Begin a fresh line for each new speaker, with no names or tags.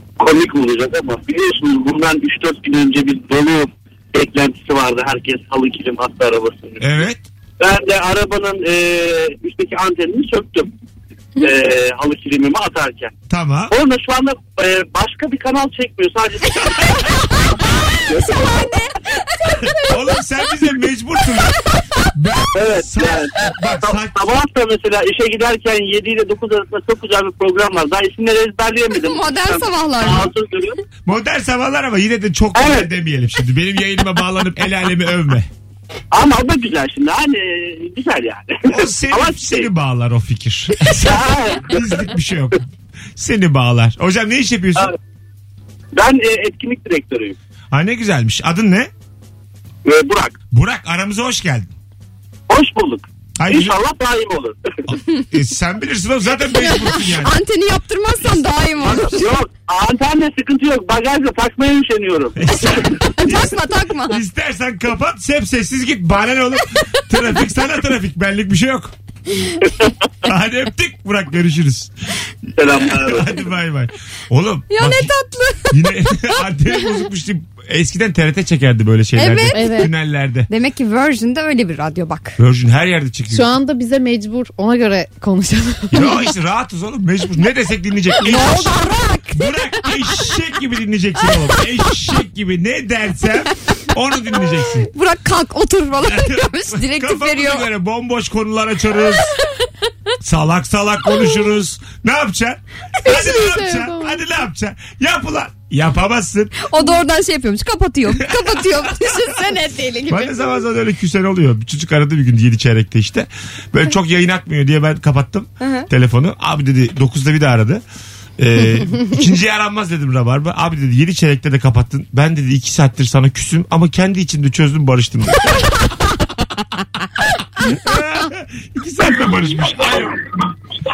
komik olacak ama biliyorsunuz bundan 3-4 gün önce bir dolu beklentisi vardı. Herkes halı kilim hatta arabasını.
Evet.
Ben de arabanın e, üstteki antenini söktüm. E, halı kilimimi atarken.
Tamam.
Orada şu anda e, başka bir kanal çekmiyor. Sadece
Oğlum sen bize mecbursun. lan. Ben,
Evet,
Sa-
yani.
Bak sa-
sabah da mesela işe giderken 7 ile 9 arasında çok güzel bir program var. Daha isimleri ezberleyemedim.
Modern sabahlar.
Rahatsız duruyorum.
modern sabahlar ama yine de çok
Evet.
güzel demeyelim şimdi. Benim yayınıma bağlanıp el alemi övme.
Ama o da güzel şimdi. Hani güzel yani.
O seni,
Ama şey,
seni bağlar o fikir.
Ya,
Bizlik bir şey yok. Seni bağlar. Hocam ne iş yapıyorsun?
Evet. Ben e, etkinlik direktörüyüm.
Ha ne güzelmiş. Adın ne?
E, Burak.
Burak aramıza hoş geldin.
Hoş bulduk.
Ay,
İnşallah daim olur.
E, sen bilirsin oğlum zaten mecbursun yani.
Anteni yaptırmazsan daim olur.
yok antende sıkıntı yok. Bagajla takmaya üşeniyorum.
takma takma.
İstersen kapat hep sessiz git. Bana ne olur. trafik sana trafik. Benlik bir şey yok. Hadi öptük. Burak görüşürüz.
Selamlar.
Hadi bay bay. Oğlum.
Ya
bak,
ne tatlı.
Yine anteni bozukmuş diye- Eskiden TRT çekerdi böyle şeylerde.
Evet.
Evet.
Tünellerde.
Demek ki Virgin'de öyle bir radyo bak.
Virgin her yerde çıktı.
Şu anda bize mecbur ona göre konuşalım.
Ya işte rahatız oğlum mecbur. Ne desek dinleyecek.
Ne
Eş-
oldu Arak?
Bırak eşek gibi dinleyeceksin oğlum. Eşek gibi ne dersem onu dinleyeceksin.
Burak kalk otur falan diyormuş. Direktif
Kafamıza
veriyor.
göre bomboş konular açarız. Salak salak konuşuruz. Ne yapacaksın? Hadi
şey
ne yapacaksın?
yapamam.
Hadi ne yapacaksın? Yap ulan. Yapamazsın.
O da oradan şey yapıyormuş. Kapatıyor. Kapatıyor. Düşünsene deli gibi.
Ben de zaman zaman öyle küsen oluyor. Bir çocuk aradı bir gün 7 çeyrekte işte. Böyle çok yayın akmıyor diye ben kapattım telefonu. Abi dedi 9'da bir de aradı. Ee, ikinciyi aranmaz dedim Rabarba. Abi dedi 7 çeyrekte de kapattın. Ben dedi 2 saattir sana küsüm ama kendi içinde çözdüm barıştım. 2 saatte barışmış. Alo.